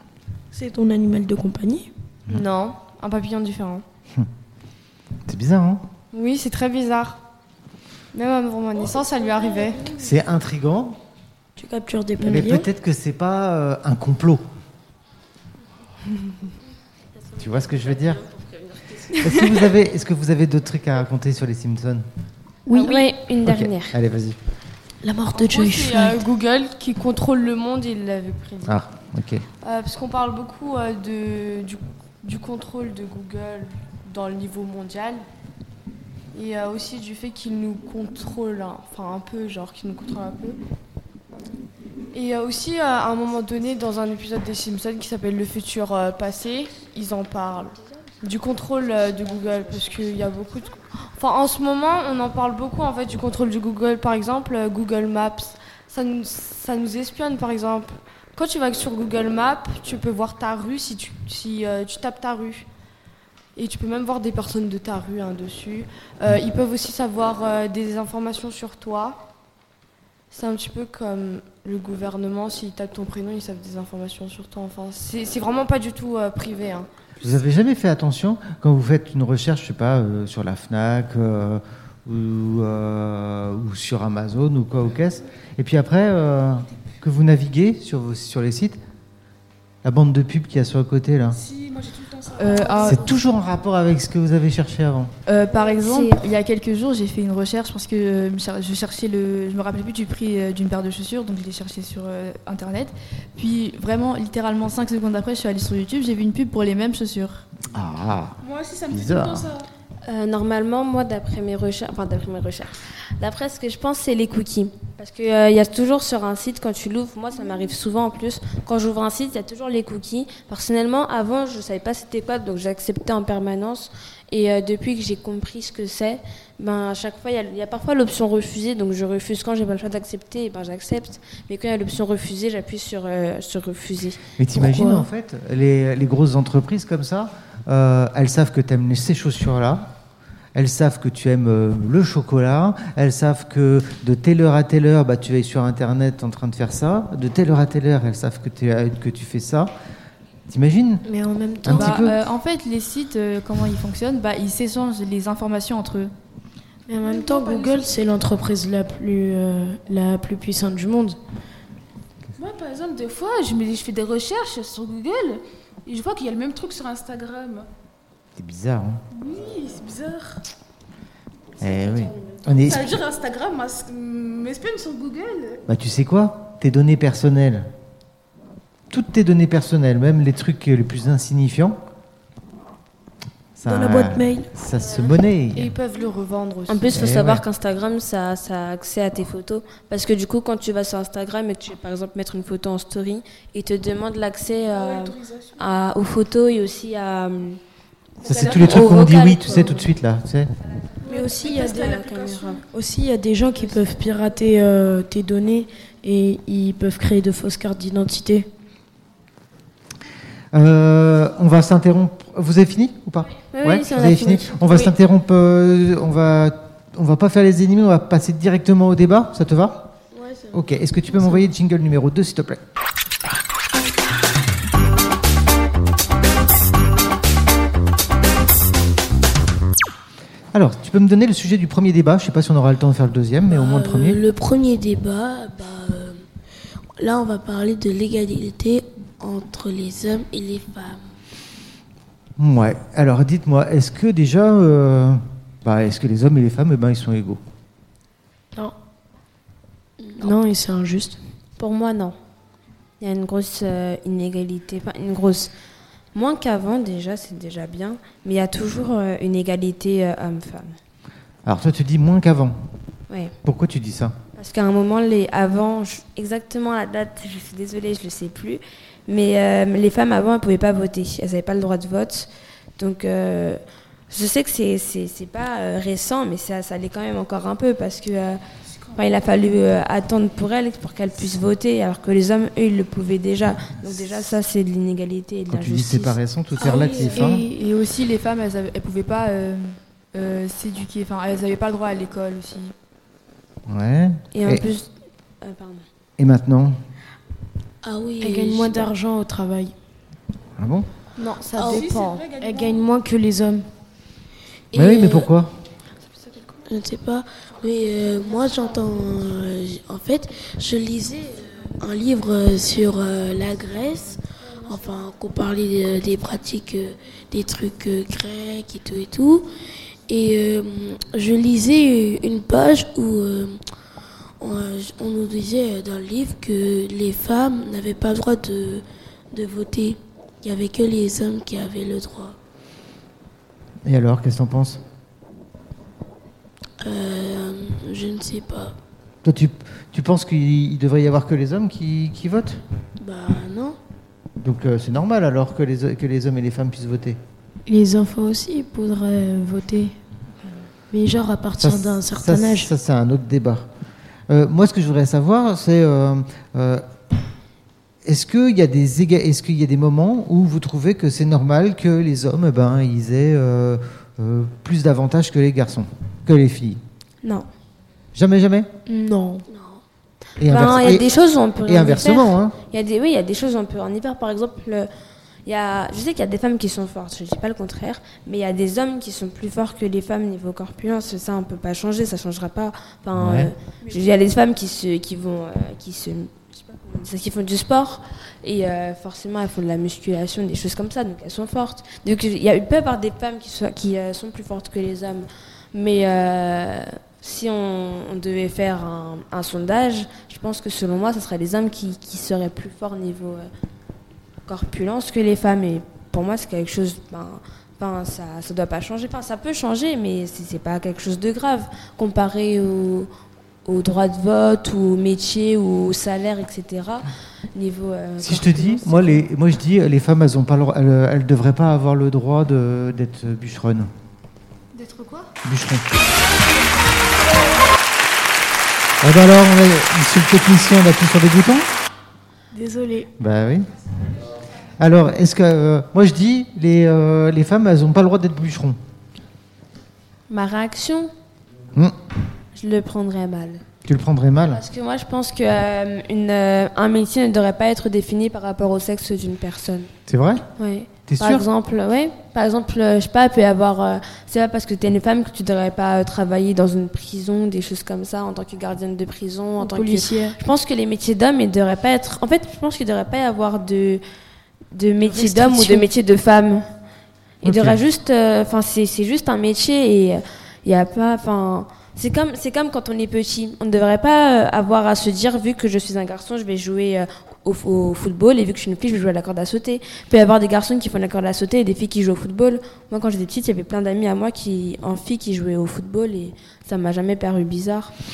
C'est ton animal de compagnie Non, un papillon différent. C'est bizarre, hein Oui, c'est très bizarre. Même avant ma naissance, ça lui arrivait. C'est intrigant, Tu captures des mais papillons peut-être que c'est pas euh, un complot. tu vois ce que je veux dire Est-ce que vous avez, est-ce que vous avez d'autres trucs à raconter sur les Simpsons Ah Oui, une Ok, dernière. Allez, vas-y. La mort de Moi, Joey c'est euh, Fry. Google qui contrôle le monde, il l'avait pris. Ah, ok. Euh, parce qu'on parle beaucoup euh, de, du, du contrôle de Google dans le niveau mondial et euh, aussi du fait qu'il nous contrôle, hein, enfin un peu, genre qu'il nous contrôle un peu. Et euh, aussi, euh, à un moment donné, dans un épisode des Simpsons qui s'appelle Le futur euh, passé, ils en parlent du contrôle euh, de Google parce qu'il y a beaucoup de. Enfin, en ce moment, on en parle beaucoup en fait du contrôle de Google. Par exemple, euh, Google Maps, ça nous, ça nous espionne par exemple. Quand tu vas sur Google Maps, tu peux voir ta rue si tu, si, euh, tu tapes ta rue. Et tu peux même voir des personnes de ta rue hein, dessus. Euh, ils peuvent aussi savoir euh, des informations sur toi. C'est un petit peu comme le gouvernement, s'ils tapent ton prénom, ils savent des informations sur toi. Enfin, c'est c'est vraiment pas du tout euh, privé. hein. Vous avez jamais fait attention quand vous faites une recherche, je sais pas, euh, sur la Fnac euh, ou, euh, ou sur Amazon ou quoi ou qu'est-ce, et puis après euh, que vous naviguez sur vos- sur les sites, La bande de pub qui a sur le côté là. Si, moi j'ai tout le temps ça. Euh, ah, C'est toujours en rapport avec ce que vous avez cherché avant. euh, par exemple, il y a quelques jours, j'ai fait une recherche parce que euh, je cher- je cherchais le, je me rappelais plus du prix euh, d'une paire de chaussures, donc je l'ai cherché sur euh, internet. Puis vraiment, littéralement 5 secondes après, je suis allée sur YouTube, j'ai vu une pub pour les mêmes chaussures. Ah, Moi aussi, ça me Bizarre. fait tout le temps ça. Euh, normalement, moi, d'après mes recherches, enfin d'après mes recherches, d'après ce que je pense, c'est les cookies. Parce que euh, il y a toujours sur un site quand tu l'ouvres, moi ça m'arrive souvent en plus. Quand j'ouvre un site, il y a toujours les cookies. Personnellement, avant, je savais pas c'était quoi, donc j'acceptais en permanence. Et euh, depuis que j'ai compris ce que c'est, ben à chaque fois, il y a- il y, a parfois l'option refusée, donc je refuse quand j'ai pas le choix d'accepter, ben j'accepte. Mais quand il y a l'option refusée, j'appuie sur euh, sur refuser. mais t'imagines Pourquoi en fait, les, les grosses entreprises comme ça, euh, elles savent que t'aimes ces chaussures-là, elles savent que tu aimes euh, le chocolat, elles savent que de telle heure à telle heure, bah, tu es sur Internet en train de faire ça, de telle heure à telle heure, elles savent que, t'es- euh, que tu fais ça. T'imagines Mais en même Un temps, petit Bah, peu. euh, en fait, les sites, euh, comment ils fonctionnent Bah, ils s'échangent les informations entre eux. Mais en même temps, Google, c'est l'entreprise la plus, euh, la plus puissante du monde. Moi, par exemple, des fois, je, me- je fais des recherches sur Google et je vois qu'il y a le même truc sur Instagram. C'est bizarre, hein Oui, c'est bizarre. Eh oui. On est Ça veut dire Instagram euh, mas- m'espionne sur Google. Bah tu sais quoi Tes données personnelles, toutes tes données personnelles, même les trucs les plus insignifiants, ça, dans la boîte mail. ça se monnaie. Et ils peuvent le revendre aussi. En plus, il faut Eh savoir ouais. qu'Instagram, ça, ça a accès à tes photos. Parce que du coup, quand tu vas sur Instagram et que tu veux par exemple mettre une photo en story, ils te demandent l'accès euh, L'autorisation. à- aux photos et aussi à. Ça c'est tous les trucs Au qu'on dit vocal, oui, tu quoi. sais tout de suite là. Tu sais. Mais aussi, il y a Tester des- l'application. Aussi, il y a des gens qui peuvent pirater euh, tes données et ils peuvent créer de fausses cartes d'identité. Euh, on va s'interrompre. Vous avez fini ou pas Oui, Ouais, oui, si vous on a avez fini. On va Oui. s'interrompre. euh, on va, on va pas faire les ennemis. On va passer directement au débat. Ça te va Ouais, c'est- Ok. Est-ce que tu peux m'envoyer le jingle numéro 2 s'il te plaît Alors, tu peux me donner le sujet du premier débat. Je sais pas si on aura le temps de faire le deuxième, mais au moins le Euh, premier. Le premier débat, bah, euh, là on va parler de l'égalité entre les hommes et les femmes. Ouais. Alors dites-moi, est-ce que déjà, euh, bah, est-ce que les hommes et les femmes, eh ben, ils sont égaux Non, et c'est injuste. Pour moi, non. Il y a une grosse euh, inégalité. Enfin, une grosse. Moins qu'avant, déjà, c'est déjà bien. Mais il y a toujours euh, une égalité euh, homme-femme. Alors toi, tu dis moins qu'avant. Ouais. Pourquoi tu dis ça Parce qu'à un moment, les avant, je- exactement la date, je suis désolée, je ne le sais plus, mais euh, les femmes avant, elles ne pouvaient pas voter, elles n'avaient pas le droit de vote. Donc, euh, je sais que c'est c'est c'est pas euh, récent, mais ça, ça l'est quand même encore un peu, parce que euh, enfin, il a fallu euh, attendre pour elles, pour qu'elles puissent voter, alors que les hommes, eux, ils le pouvaient déjà. Donc déjà, ça, c'est de l'inégalité et de Quand tu dis l'injustice. c'est pas récent, tout est Ah oui, relatif. hein. et, et aussi, les femmes, elles, avaient- elles pouvaient pas euh, euh, s'éduquer. Enfin, elles n'avaient pas le droit à l'école aussi. Ouais. Et en Et- plus... euh, pardon. Et maintenant Ah oui. Elles gagnent moins d'argent au travail. Ah bon Non, ça Ah, si, dépend. Elles gagnent moins que les hommes. Mais oui, mais euh, pourquoi Je ne sais pas, mais euh, moi j'entends. euh, j- en fait, je lisais euh, un livre euh, sur euh, la Grèce, enfin, qu'on parlait euh, des pratiques, euh, des trucs euh, grecs et tout et tout. Et euh, je lisais une page où euh, on, on nous disait dans le livre que les femmes n'avaient pas le droit de, de voter. Il n'y avait que les hommes qui avaient le droit. Et alors, qu'est-ce que t'en penses Euh, je ne sais pas. Toi, tu, tu penses qu'il il devrait y avoir que les hommes qui, qui votent Bah non. Donc euh, c'est normal alors que les, que les hommes et les femmes puissent voter. Les enfants aussi pourraient voter. Mais genre à Ça, partir c'est- d'un ça, certain c'est- âge. Ça, c'est un autre débat. Euh, moi, ce que je voudrais savoir, c'est euh, euh, est-ce qu'il y, a des éga- est-ce qu'il y a des moments où vous trouvez que c'est normal que les hommes, eh ben, ils aient euh, euh, plus d'avantages que les garçons, que les filles Non. Jamais, jamais Non. Ben, Et, Il inverse- y a et- des choses où on peut et rien y faire. inversement, hein. Il y a des, oui, il y a des choses un peu en hiver. Par exemple, euh, il y a, je sais qu'il y a des femmes qui sont fortes, je ne dis pas le contraire, mais il y a des hommes qui sont plus forts que les femmes niveau corpulence. Ça, on ne peut pas changer, ça ne changera pas. Enfin, Ouais. euh, je veux dire, il y a des femmes qui se, qui vont, euh, qui se, je sais pas comment celles qui font du sport, et euh, forcément elles font de la musculation, des choses comme ça, donc elles sont fortes. Donc il y a, il peut y avoir des femmes qui, soient- qui euh, sont plus fortes que les hommes, mais euh, si on, on devait faire un, un sondage, je pense que selon moi, ce serait les hommes qui, qui seraient plus forts niveau euh, corpulence que les femmes, et pour moi c'est quelque chose... ben, Enfin, ça ne doit pas changer. Enfin, ça peut changer, mais c'est c'est pas quelque chose de grave comparé au, au droit de vote, ou au métier, ou au salaire, etc. Niveau. euh, Si je te dis, corpulence. moi, les, moi je dis, les femmes, elles ont pas, le droit- elles, elles devraient pas avoir le droit de- d'être bûcheronnes. D'être quoi Bûcheron. Eh ben alors, on est- monsieur le technicien, on appuie sur des boutons Désolé. Bah oui. Alors, est-ce que. euh, moi, je dis, les, euh, les femmes, elles n'ont pas le droit d'être bûcherons. Ma réaction, Hmm, je le prendrais mal. Tu le prendrais mal Parce que moi, je pense que euh, une, euh, un métier ne devrait pas être défini par rapport au sexe d'une personne. C'est vrai Ouais. T'es Par sûr exemple, ouais. Par exemple, euh, je sais pas, peut y avoir. euh, c'est pas parce que t'es une femme que tu devrais pas euh, travailler dans une prison, des choses comme ça, en tant que gardienne de prison, en tant que Policière. Je pense que les métiers d'hommes, ils devraient pas être. En fait, je pense qu'il devrait pas y avoir de, de métiers d'hommes ou de Restrictions. métiers de femmes. Il Ok. devrait juste. euh, Enfin, c'est c'est juste un métier et euh, il n'y a pas. Enfin, c'est comme, c'est comme quand on est petit. On ne devrait pas euh, avoir à se dire, vu que je suis un garçon, je vais jouer euh, au, au football et vu que je suis une fille, je vais jouer à la corde à sauter. Il peut y avoir des garçons qui font de la corde à sauter et des filles qui jouent au football. Moi, quand j'étais petite, il y avait plein d'amis à moi qui, en filles qui jouaient au football et ça m'a jamais paru bizarre.